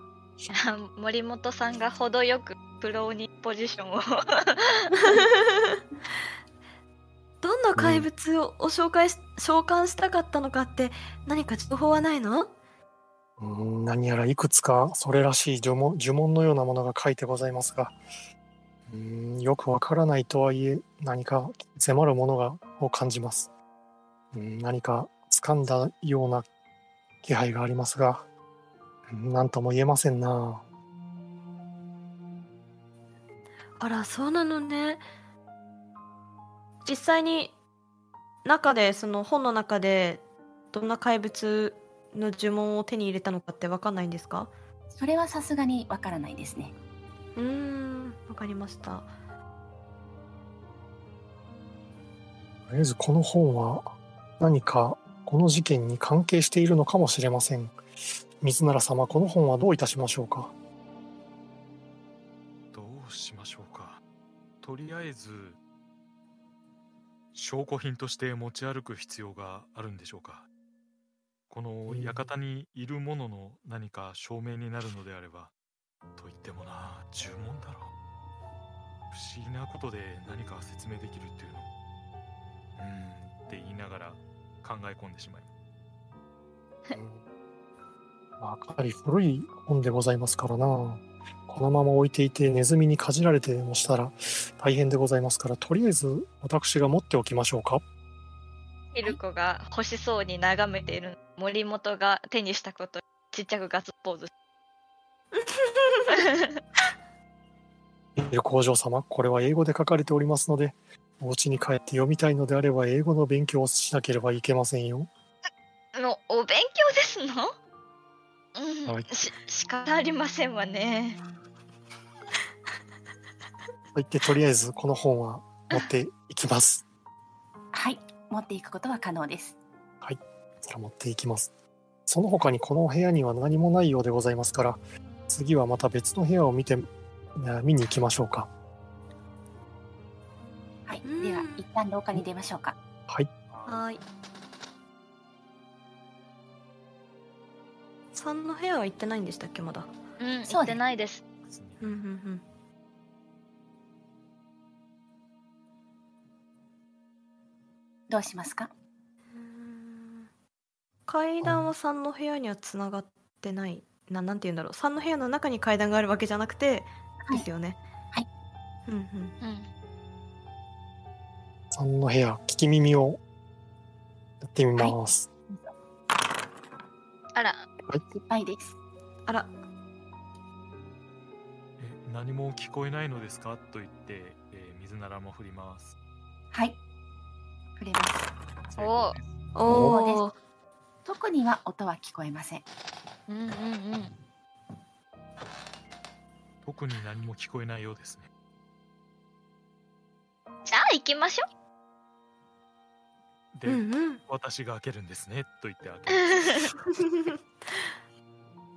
森本さんが程よくプロにポジションをどんな怪物をを紹介し召喚したかったのかって何か情報はないのうーん何やらいくつかそれらしい呪文呪文のようなものが書いてございますがうーんよくわからないとはいえ何か迫るものがを感じますうーん何か掴んだような気配がありますが何とも言えませんなあらそうなのね実際に中でその本の中でどんな怪物の呪文を手に入れたのかってわかんないんですかそれはさすがにわからないですね。うーんわかりましたとりあえずこの本は何かこの事件に関係しているのかもしれません水なら様この本はどういたしましょうかどうしましょうかとりあえず証拠品として持ち歩く必要があるんでしょうかこのうん館にいるものの何か証明になるのであればと言ってもな呪文だろ不思議なことで何か説明できるっていうのうーんって言いながら考え込んでしまいまあ、かなり古い本でございますからな。このまま置いていてネズミにかじられてもしたら大変でございますから、とりあえず私が持っておきましょうか。ヒルコが欲しそうに眺めている森本が手にしたことにちっちゃくガッツポーズいる工場様、これは英語で書かれておりますので、お家に帰って読みたいのであれば英語の勉強をしなければいけませんよ。のお勉強ですのうん、はいし仕方ありませんわねと言って、とりあえずこの本は持っていきます。はい、持っていくことは可能です。そら持っていきます。その他にこの部屋には何もないようでございますから、次はまた別の部屋を見て、えー見に行きましょうか。はい、うんでは一旦廊下に出ましょうか。はい。はーい3の部屋は行ってないんでしたっけまだうんそう言ですってないですますねうんうんうんどうしますかうーん階段は3の部屋にはつながってないななんて言うんだろう3の部屋の中に階段があるわけじゃなくて、はいですよねはいうんうんうんさんの部屋、聞き耳をやってみます。あら失敗です。あらえ何も聞こえないのですかと言って、えー水ならも振りますはい。触れます。成功おですおお特には音は聞こえません。うんうんうん特に何も聞こえないようですねじゃあ行きま しょで、うんうん私が開けるんですねと言って開けます